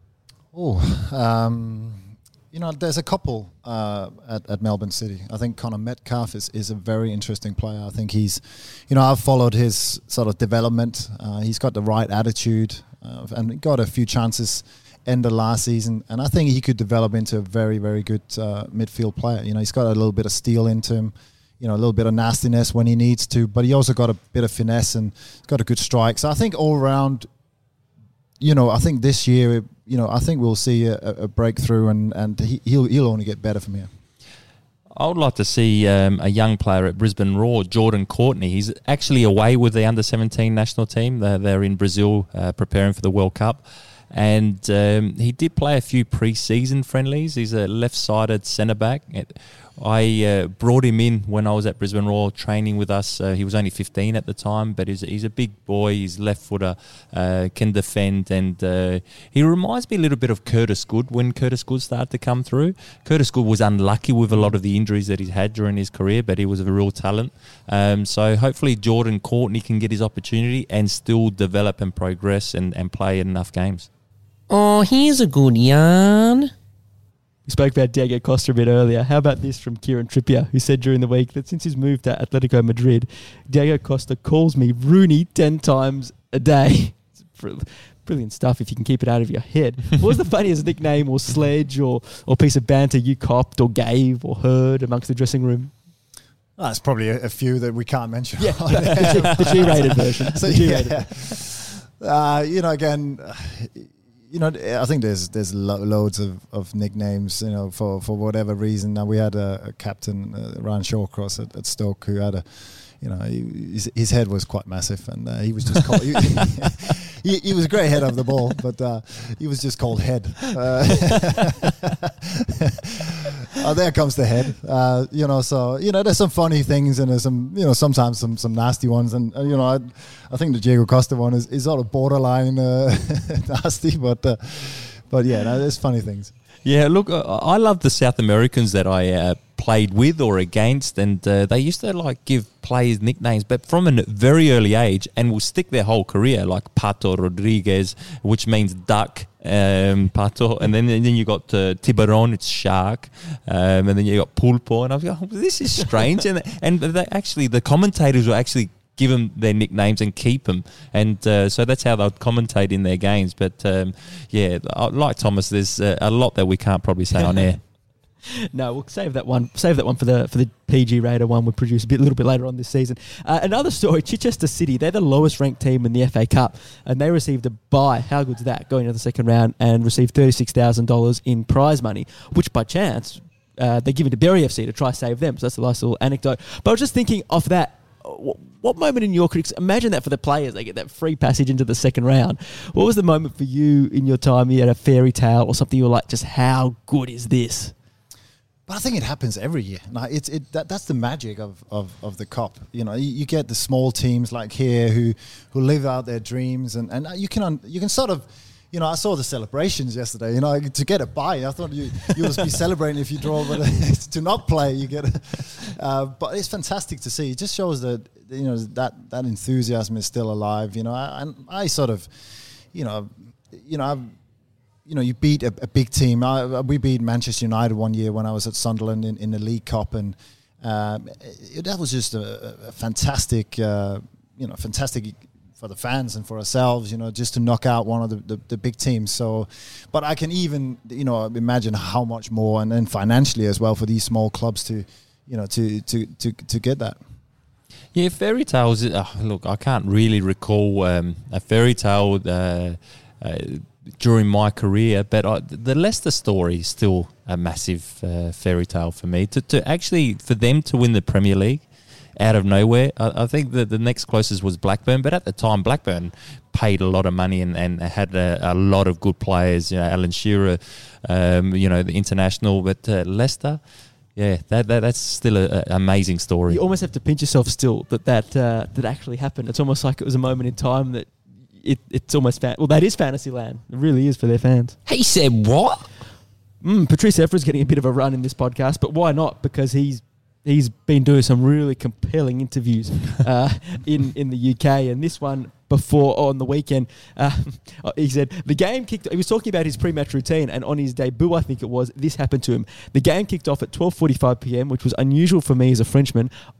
oh um, you know there's a couple uh, at, at Melbourne City. I think Conor Metcalfe is, is a very interesting player. I think he's you know I've followed his sort of development. Uh, he's got the right attitude uh, and got a few chances end of last season. And I think he could develop into a very very good uh, midfield player. You know he's got a little bit of steel into him you know, a little bit of nastiness when he needs to, but he also got a bit of finesse and got a good strike. So I think all around, you know, I think this year, you know, I think we'll see a, a breakthrough, and and he, he'll he'll only get better from here. I would like to see um, a young player at Brisbane Roar, Jordan Courtney. He's actually away with the under 17 national team. They're, they're in Brazil uh, preparing for the World Cup. And um, he did play a few pre season friendlies. He's a left sided centre back. I uh, brought him in when I was at Brisbane Royal training with us. Uh, he was only 15 at the time, but he's, he's a big boy. He's left footer, uh, can defend, and uh, he reminds me a little bit of Curtis Good when Curtis Good started to come through. Curtis Good was unlucky with a lot of the injuries that he's had during his career, but he was a real talent. Um, so hopefully Jordan Courtney can get his opportunity and still develop and progress and, and play enough games. Oh, here's a good yarn. We spoke about Diego Costa a bit earlier. How about this from Kieran Trippier, who said during the week that since he's moved to Atletico Madrid, Diego Costa calls me Rooney 10 times a day. It's a pr- brilliant stuff if you can keep it out of your head. what was the funniest nickname or sledge or, or piece of banter you copped or gave or heard amongst the dressing room? Oh, That's probably a, a few that we can't mention. Yeah, the, G- the G-rated version. So The G-rated. yeah, uh, you know, again, uh, you know, I think there's there's lo- loads of, of nicknames, you know, for, for whatever reason. Now we had a, a captain, uh, Ryan Shawcross at, at Stoke, who had a, you know, he, his, his head was quite massive, and uh, he was just called. he, he, he was a great head of the ball, but uh, he was just called head. Oh, there comes the head. Uh, you know, so you know, there's some funny things and there's some, you know, sometimes some some nasty ones, and uh, you know, I, I think the Diego Costa one is, is sort of borderline uh, nasty, but uh, but yeah, no, there's funny things. Yeah, look, I love the South Americans that I uh, played with or against, and uh, they used to like give players nicknames, but from a very early age, and will stick their whole career, like Pato Rodriguez, which means duck. Um, pato, and then and then you got uh, tiburon, it's shark, um, and then you got pulpo, and I was like, oh, this is strange, and and they actually the commentators were actually give them their nicknames and keep them, and uh, so that's how they'll commentate in their games. But um, yeah, like Thomas, there's uh, a lot that we can't probably say on air. No, we'll save that one. Save that one for the for the PG Raider one. We'll produce a bit, little bit later on this season. Uh, another story: Chichester City. They're the lowest ranked team in the FA Cup, and they received a buy. How good's that? Going into the second round and received thirty six thousand dollars in prize money, which by chance uh, they give it to Bury FC to try save them. So that's a nice little anecdote. But I was just thinking off that. Wh- What moment in your critics? Imagine that for the players, they get that free passage into the second round. What was the moment for you in your time? You had a fairy tale or something. You were like, just how good is this? But I think it happens every year. It's it that, that's the magic of, of, of the cup. You know, you, you get the small teams like here who who live out their dreams, and, and you can you can sort of. You know, I saw the celebrations yesterday. You know, to get a buy, I thought you you would be celebrating if you draw, but to not play, you get. A, uh, but it's fantastic to see. It just shows that you know that that enthusiasm is still alive. You know, I, I sort of, you know, you know, I've, you know, you beat a, a big team. I, we beat Manchester United one year when I was at Sunderland in, in the League Cup, and um, it, that was just a, a fantastic, uh, you know, fantastic for the fans and for ourselves. You know, just to knock out one of the, the, the big teams. So, but I can even, you know, imagine how much more, and then financially as well for these small clubs to, you know, to to to to get that. Yeah, fairy tales. Uh, look, I can't really recall um, a fairy tale uh, uh, during my career, but I, the Leicester story is still a massive uh, fairy tale for me. To, to actually for them to win the Premier League out of nowhere, I, I think that the next closest was Blackburn, but at the time Blackburn paid a lot of money and, and had a, a lot of good players. You know, Alan Shearer, um, you know, the international, but uh, Leicester. Yeah, that, that that's still an amazing story. You almost have to pinch yourself still that that uh, that actually happened. It's almost like it was a moment in time that it, it's almost fan- well that is fantasy land. It really is for their fans. He said what? Mm, Patrice Evra's getting a bit of a run in this podcast, but why not? Because he's he's been doing some really compelling interviews uh, in in the UK, and this one before on the weekend, uh, he said the game kicked. He was talking about his pre-match routine, and on his debut, I think it was, this happened to him. The game kicked off at 12:45 p.m., which was unusual for me as a Frenchman.